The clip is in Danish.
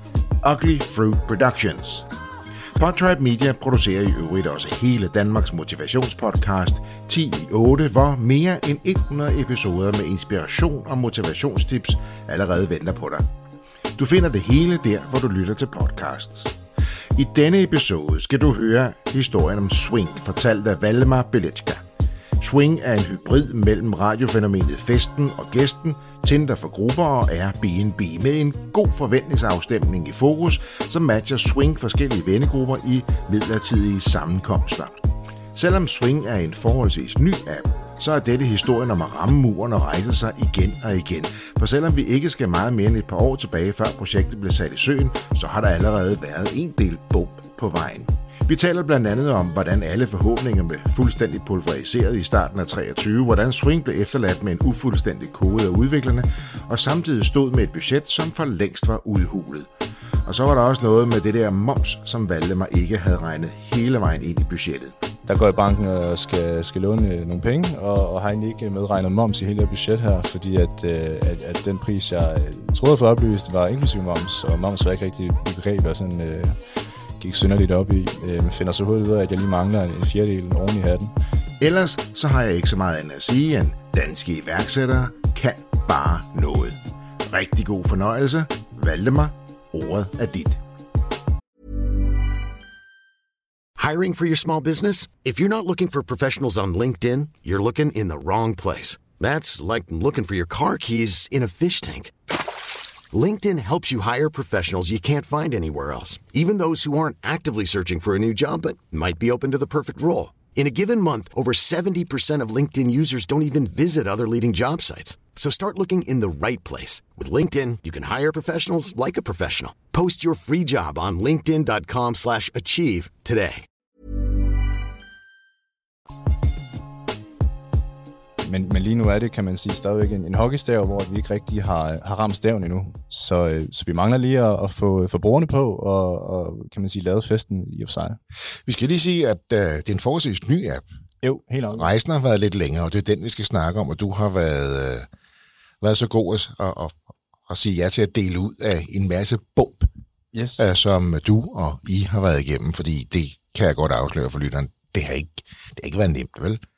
Ugly Fruit Productions. Podtribe Media producerer i øvrigt også hele Danmarks motivationspodcast 10 i 8, hvor mere end 100 episoder med inspiration og motivationstips allerede venter på dig. Du finder det hele der, hvor du lytter til podcasts. I denne episode skal du høre historien om Swing, fortalt af Valdemar Belitschka. Swing er en hybrid mellem radiofænomenet Festen og Gæsten, Tinder for grupper og Airbnb med en god forventningsafstemning i fokus, som matcher Swing forskellige vennegrupper i midlertidige sammenkomster. Selvom Swing er en forholdsvis ny app, så er dette historien om at ramme muren og rejse sig igen og igen. For selvom vi ikke skal meget mere end et par år tilbage, før projektet blev sat i søen, så har der allerede været en del bump på vejen. Vi taler blandt andet om, hvordan alle forhåbninger blev fuldstændig pulveriseret i starten af 23, hvordan Swing blev efterladt med en ufuldstændig kode af udviklerne, og samtidig stod med et budget, som for længst var udhulet. Og så var der også noget med det der moms, som Valdemar ikke havde regnet hele vejen ind i budgettet. Der går i banken og skal, skal låne øh, nogle penge, og, og har egentlig ikke medregnet moms i hele det budget her, fordi at, øh, at, at den pris, jeg øh, troede for oplyst, var inklusiv moms, og moms var ikke rigtig begreb, og sådan øh, gik synderligt op i. Øh, men finder så hurtigt ud af, at jeg lige mangler en fjerdedel oven i hatten. Ellers så har jeg ikke så meget andet at sige, end danske iværksættere kan bare noget. Rigtig god fornøjelse. Valdemar, ordet er dit. Hiring for your small business? If you're not looking for professionals on LinkedIn, you're looking in the wrong place. That's like looking for your car keys in a fish tank. LinkedIn helps you hire professionals you can't find anywhere else, even those who aren't actively searching for a new job but might be open to the perfect role. In a given month, over 70% of LinkedIn users don't even visit other leading job sites. So start looking in the right place. With LinkedIn, you can hire professionals like a professional. Post your free job on linkedin.com slash achieve today. Men, men lige nu er det, kan man sige, stadigvæk en, en hockeystav, hvor vi ikke rigtig har, har ramt staven endnu. Så, øh, så vi mangler lige at, at få, få brugerne på, og, og kan man sige, lavet festen i og for sig. Vi skal lige sige, at uh, det er en forholdsvis ny app. Jo, helt nok. Rejsen har været lidt længere, og det er den, vi skal snakke om, og du har været, uh, været så god at, at, at, at sige ja til at dele ud af en masse bump, Yes. uh, som du og I har været igennem, fordi det kan jeg godt afsløre for lytteren. Det har ikke, det har ikke været nemt, vel?